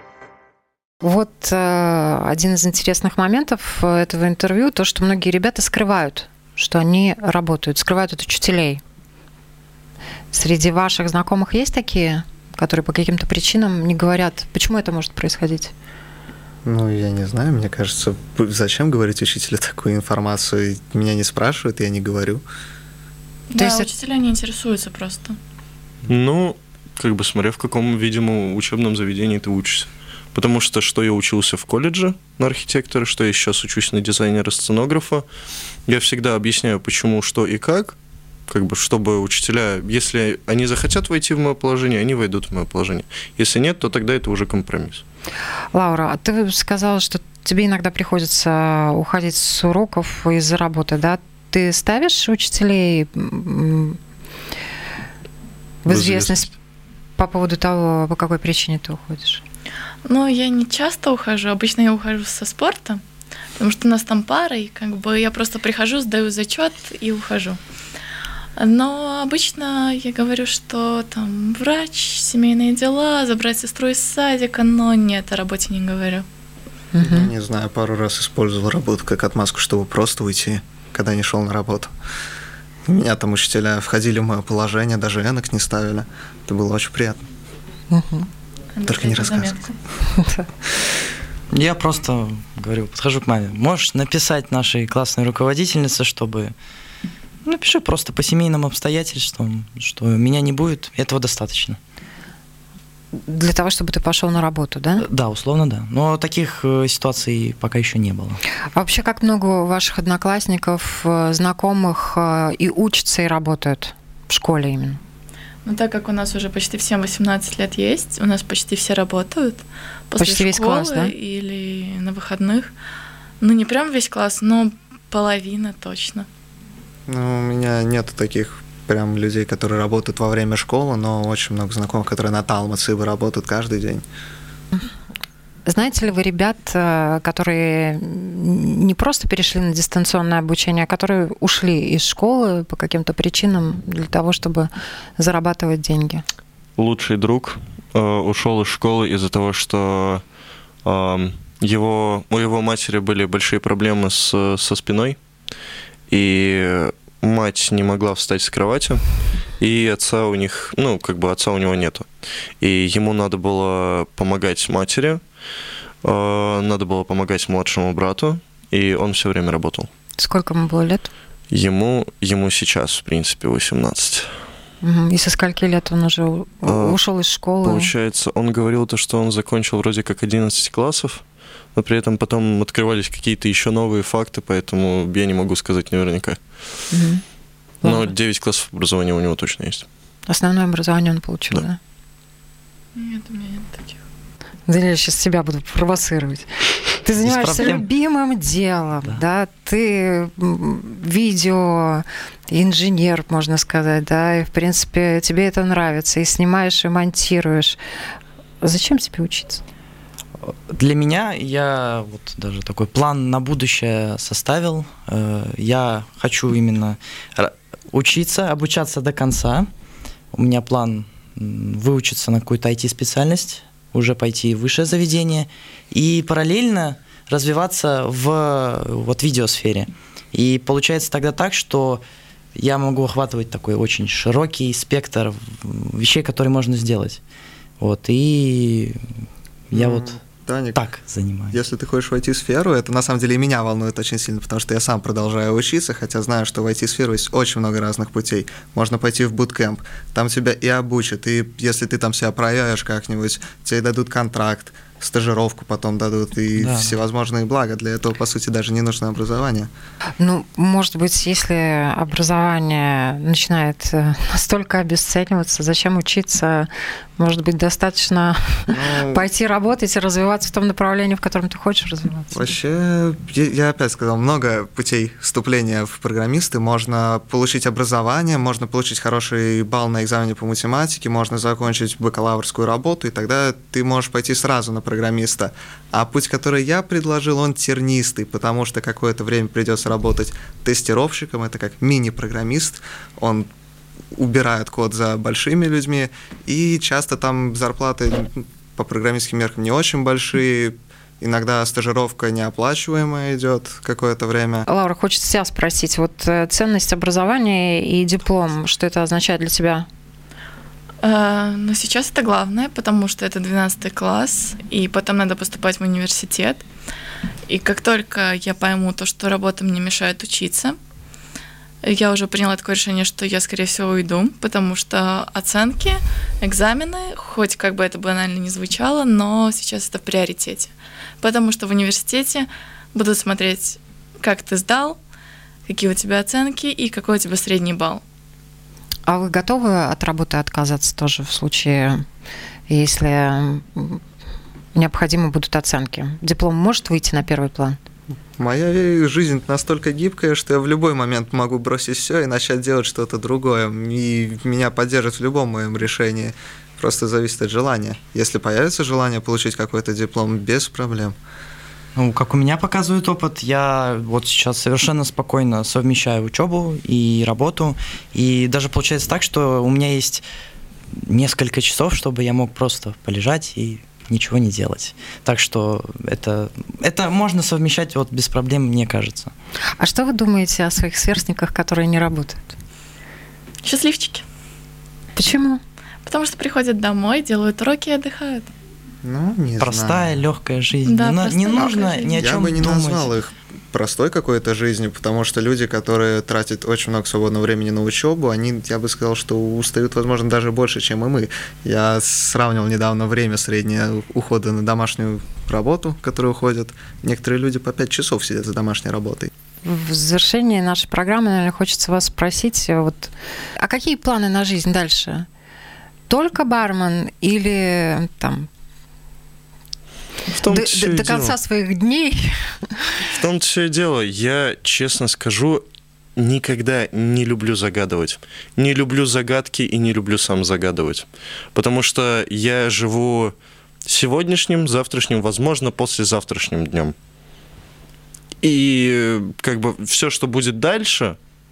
Вот э, один из интересных моментов этого интервью, то, что многие ребята скрывают, что они работают, скрывают от учителей. Среди ваших знакомых есть такие, которые по каким-то причинам не говорят, почему это может происходить? Ну, я не знаю, мне кажется, зачем говорить учителю такую информацию? Меня не спрашивают, я не говорю. Да, есть учителя не интересуются просто. Ну, как бы смотря в каком, видимо, учебном заведении ты учишься. Потому что что я учился в колледже на архитектора, что я сейчас учусь на дизайнера-сценографа, я всегда объясняю, почему, что и как, как бы, чтобы учителя, если они захотят войти в мое положение, они войдут в мое положение. Если нет, то тогда это уже компромисс. Лаура, а ты сказала, что тебе иногда приходится уходить с уроков из-за работы, да? Ты ставишь учителей в известность по поводу того, по какой причине ты уходишь? Ну, я не часто ухожу. Обычно я ухожу со спорта, потому что у нас там пара, и как бы я просто прихожу, сдаю зачет и ухожу. Но обычно я говорю, что там врач, семейные дела, забрать сестру из садика, но нет, о работе не говорю. Угу. не знаю, пару раз использовал работу как отмазку, чтобы просто уйти, когда не шел на работу. Меня там учителя входили в мое положение, даже энок не ставили. Это было очень приятно. Угу. Только не рассказывай. Я просто говорю, подхожу к маме. Можешь написать нашей классной руководительнице, чтобы напиши просто по семейным обстоятельствам, что меня не будет, этого достаточно. Для того, чтобы ты пошел на работу, да? Да, условно, да. Но таких э, ситуаций пока еще не было. А вообще, как много ваших одноклассников, э, знакомых э, и учатся, и работают в школе именно? Ну, так как у нас уже почти всем 18 лет есть, у нас почти все работают после почти весь школы класс, да? или на выходных. Ну, не прям весь класс, но половина точно. Ну, у меня нет таких прям людей, которые работают во время школы, но очень много знакомых, которые на Талмацибе работают каждый день. Знаете ли вы ребят, э, которые не просто перешли на дистанционное обучение, а которые ушли из школы по каким-то причинам для того, чтобы зарабатывать деньги? Лучший друг э, ушел из школы из-за того, что э, его, у его матери были большие проблемы с, со спиной, и мать не могла встать с кровати, и отца у них, ну, как бы отца у него нету. И ему надо было помогать матери, э, надо было помогать младшему брату, и он все время работал. Сколько ему было лет? Ему, ему сейчас, в принципе, 18. И со скольки лет он уже а, ушел из школы? Получается, он говорил то, что он закончил вроде как 11 классов, но при этом потом открывались какие-то еще новые факты, поэтому я не могу сказать наверняка. Угу. Но 9 классов образования у него точно есть. Основное образование он получил, да? да? Нет, у меня нет таких. Да я сейчас себя буду провоцировать. Ты занимаешься любимым делом, да. да, ты видео инженер, можно сказать, да, и в принципе тебе это нравится, и снимаешь, и монтируешь. Зачем тебе учиться? Для меня я вот даже такой план на будущее составил. Э, я хочу именно учиться, обучаться до конца. У меня план выучиться на какую-то IT-специальность, уже пойти в высшее заведение и параллельно развиваться в вот, видеосфере. И получается тогда так, что я могу охватывать такой очень широкий спектр вещей, которые можно сделать. Вот, и я mm. вот Таник, так занимаюсь. Если ты хочешь в IT-сферу, это на самом деле и меня волнует очень сильно, потому что я сам продолжаю учиться, хотя знаю, что в IT-сферу есть очень много разных путей. Можно пойти в буткемп, там тебя и обучат, и если ты там себя проявишь как-нибудь, тебе дадут контракт, стажировку потом дадут и да. всевозможные блага. Для этого, по сути, даже не нужно образование. Ну, может быть, если образование начинает э, настолько обесцениваться, зачем учиться? Может быть, достаточно ну, пойти работать и развиваться в том направлении, в котором ты хочешь развиваться? Вообще, я опять сказал, много путей вступления в программисты. Можно получить образование, можно получить хороший балл на экзамене по математике, можно закончить бакалаврскую работу, и тогда ты можешь пойти сразу на программиста. А путь, который я предложил, он тернистый, потому что какое-то время придется работать тестировщиком, это как мини-программист, он убирает код за большими людьми, и часто там зарплаты по программистским меркам не очень большие, Иногда стажировка неоплачиваемая идет какое-то время. Лаура, хочется тебя спросить, вот э, ценность образования и диплом, что это означает для тебя? Э, но сейчас это главное, потому что это 12 класс, и потом надо поступать в университет. И как только я пойму то, что работа мне мешает учиться, я уже приняла такое решение, что я, скорее всего, уйду, потому что оценки, экзамены, хоть как бы это банально не звучало, но сейчас это в приоритете. Потому что в университете будут смотреть, как ты сдал, какие у тебя оценки и какой у тебя средний балл. А вы готовы от работы отказаться тоже в случае, если необходимы будут оценки? Диплом может выйти на первый план? Моя жизнь настолько гибкая, что я в любой момент могу бросить все и начать делать что-то другое. И меня поддержат в любом моем решении. Просто зависит от желания. Если появится желание получить какой-то диплом, без проблем. Ну, как у меня показывает опыт, я вот сейчас совершенно спокойно совмещаю учебу и работу. И даже получается так, что у меня есть несколько часов, чтобы я мог просто полежать и ничего не делать. Так что это, это можно совмещать вот без проблем, мне кажется. А что вы думаете о своих сверстниках, которые не работают? Счастливчики. Почему? Потому что приходят домой, делают уроки и отдыхают. Ну, не Простая, знаю. легкая жизнь. Да, не, не нужно жизнь. ни о чем Я бы не думать. назвал их простой какой-то жизнью, потому что люди, которые тратят очень много свободного времени на учебу, они, я бы сказал, что устают, возможно, даже больше, чем и мы. Я сравнивал недавно время среднее ухода на домашнюю работу, которые уходят. Некоторые люди по 5 часов сидят за домашней работой. В завершении нашей программы, наверное, хочется вас спросить, вот, а какие планы на жизнь дальше? Только бармен или там в том до, до, до конца своих дней. В том-то все и дело. Я, честно скажу, никогда не люблю загадывать. Не люблю загадки и не люблю сам загадывать. Потому что я живу сегодняшним, завтрашним, возможно, послезавтрашним днем. И как бы все, что будет дальше,